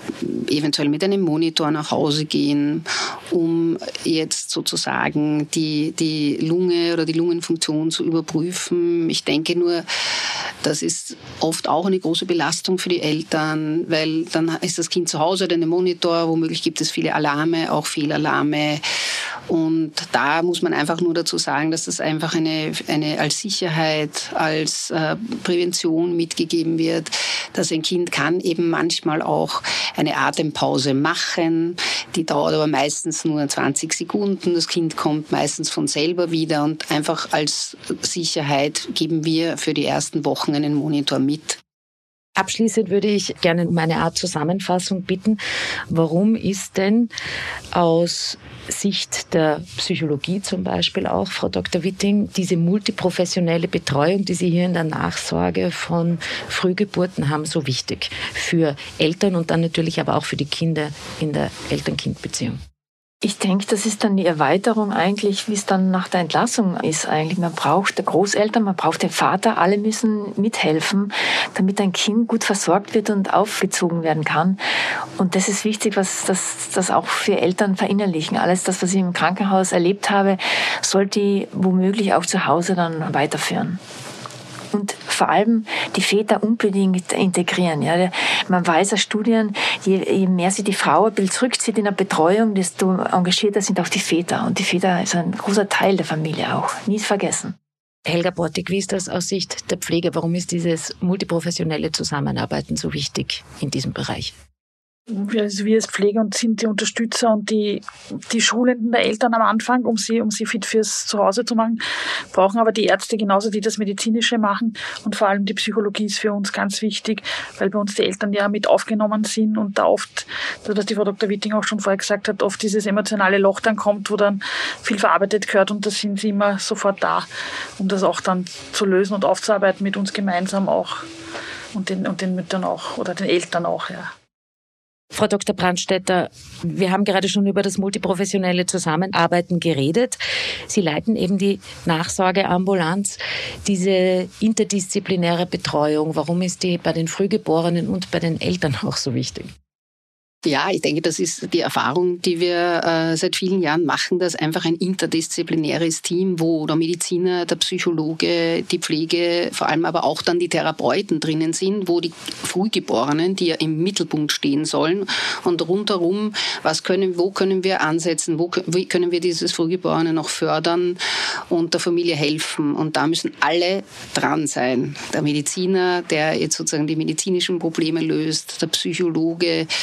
eventuell mit einem Monitor nach Hause gehen, um jetzt sozusagen die, die Lunge oder die Lungenfunktion zu überprüfen. Ich denke nur, das ist oft auch eine große Belastung für die Eltern, weil dann ist das Kind zu Hause, oder einem Monitor, womöglich gibt es viele Alarme, auch Fehlalarme Und da muss man einfach nur dazu sagen, dass das einfach eine, eine als Sicherheit, als äh, Prävention mitgegeben wird, dass ein Kind kann eben manchmal auch eine Atempause machen. Die dauert aber meistens nur 20 Sekunden. Das Kind kommt meistens von selber wieder und einfach als Sicherheit geben wir für die ersten Wochen einen Monitor mit. Abschließend würde ich gerne um eine Art Zusammenfassung bitten. Warum ist denn aus Sicht der Psychologie zum Beispiel auch, Frau Dr. Witting, diese multiprofessionelle Betreuung, die Sie hier in der Nachsorge von Frühgeburten haben, so wichtig für Eltern und dann natürlich aber auch für die Kinder in der Eltern-Kind-Beziehung? Ich denke, das ist dann die Erweiterung eigentlich, wie es dann nach der Entlassung ist eigentlich. Man braucht Großeltern, man braucht den Vater, alle müssen mithelfen, damit ein Kind gut versorgt wird und aufgezogen werden kann. Und das ist wichtig, was das, das auch für Eltern verinnerlichen. Alles das, was ich im Krankenhaus erlebt habe, sollte ich womöglich auch zu Hause dann weiterführen vor allem die Väter unbedingt integrieren. Ja. Man weiß aus Studien, je, je mehr sich die Frau ein bisschen zurückzieht in der Betreuung, desto engagierter sind auch die Väter. Und die Väter sind ein großer Teil der Familie auch. Nie vergessen. Helga Bortig, wie ist das aus Sicht der Pflege? Warum ist dieses multiprofessionelle Zusammenarbeiten so wichtig in diesem Bereich? Also wir als Pfleger und sind die Unterstützer und die, die Schulenden der Eltern am Anfang, um sie, um sie fit fürs Zuhause zu machen, brauchen aber die Ärzte genauso, die das Medizinische machen. Und vor allem die Psychologie ist für uns ganz wichtig, weil bei uns die Eltern ja mit aufgenommen sind und da oft, was die Frau Dr. Witting auch schon vorher gesagt hat, oft dieses emotionale Loch dann kommt, wo dann viel verarbeitet gehört und da sind sie immer sofort da, um das auch dann zu lösen und aufzuarbeiten mit uns gemeinsam auch und den, und den Müttern auch oder den Eltern auch, ja. Frau Dr. Brandstetter, wir haben gerade schon über das multiprofessionelle Zusammenarbeiten geredet. Sie leiten eben die Nachsorgeambulanz, diese interdisziplinäre Betreuung. Warum ist die bei den Frühgeborenen und bei den Eltern auch so wichtig? Ja, ich denke, das ist die Erfahrung, die wir äh, seit vielen Jahren machen, dass einfach ein interdisziplinäres Team, wo der Mediziner, der Psychologe, die Pflege, vor allem aber auch dann die Therapeuten drinnen sind, wo die Frühgeborenen, die ja im Mittelpunkt stehen sollen und rundherum, was können, wo können wir ansetzen, wo wie können wir dieses Frühgeborene noch fördern und der Familie helfen. Und da müssen alle dran sein. Der Mediziner, der jetzt sozusagen die medizinischen Probleme löst, der Psychologe,